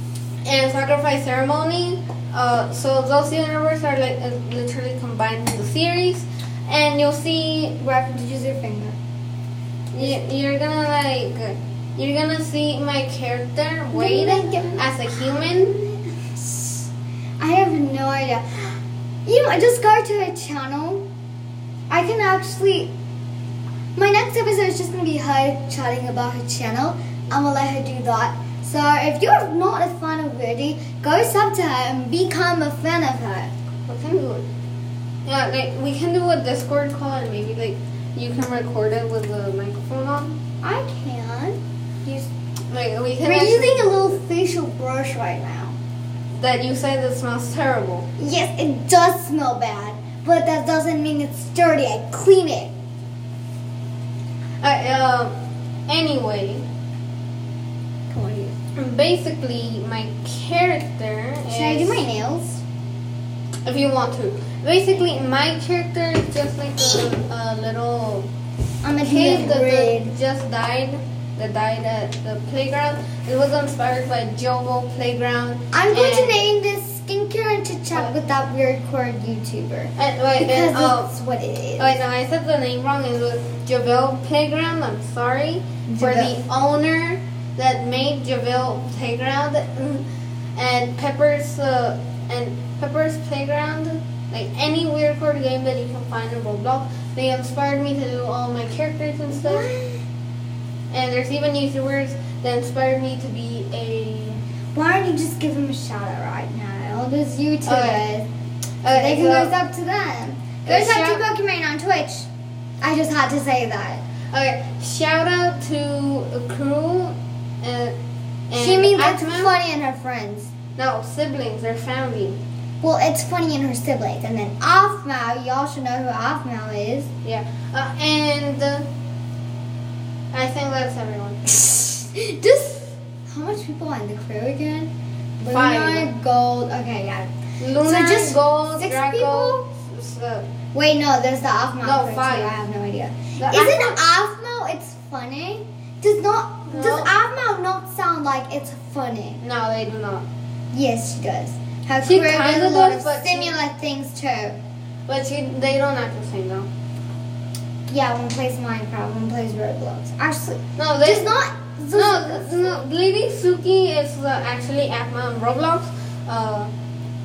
and sacrifice ceremony. Uh, so those universes are like uh, literally combined in the series, and you'll see. where did you use your finger? You, you're gonna like. You're gonna see my character Wade like it. as a human. I have no idea. You know, just go to her channel. I can actually. My next episode is just gonna be her chatting about her channel. I'm gonna let her do that. So if you're not a fan of Birdie, go sub to her and become a fan of her. What can we do? Yeah, like we can do a Discord call and maybe like you can record it with the microphone on. I can. Use- Like we can. We're actually- using a little facial brush right now. that you said that smells terrible. Yes, it does smell bad, but that doesn't mean it's dirty. I clean it. Uh, uh, anyway. Come on, you. Basically, my character is. Should I do my nails? If you want to. Basically, my character is just like a, a little I'm a kid kid. that, that just died. That died at the playground. It was inspired by Jovo Playground. I'm going to and- name this skincare and chit chat with that weird core YouTuber. And, wait, Because and, oh, that's what it is. wait, no, I said the name wrong. It was Jovel Playground. I'm sorry. For the owner that made Jovel Playground and Pepper's uh, and Pepper's Playground, like any weird card game that you can find in Roblox, they inspired me to do all my characters and stuff. And there's even YouTubers that inspired me to be a. Why don't you just give them a shout out right now? All those YouTubers. Okay. They Oh, Okay, can so- go up to them. Go Okay, talk to shout- Pokemon on Twitch. I just had to say that. okay, shout out to Cruel and, and she means it's Atma. funny in her friends. No, siblings, they're family. Well, it's funny in her siblings. And then Afmao, y'all should know who Afmao is. Yeah. Uh, and uh, I think that's everyone. Just how much people are in the crew again? Five. Luna, Gold. Okay, yeah. Luna, just Gold, six Draco. people? s- uh, Wait, no, there's the Afmao. No, crew, too. five. I have no idea. The Isn't Afmao? It's funny. Does not does No. Afmao not sound like it's funny? No, they do not. Yes, she does. Her She crew does kinda a lot does, of but she- similar things too. But you, they don't act the same though. Yeah, one plays Minecraft, one plays Roblox. Actually, No, they does not. No, no. Lady Suki is uh, actually Atma on Roblox, uh,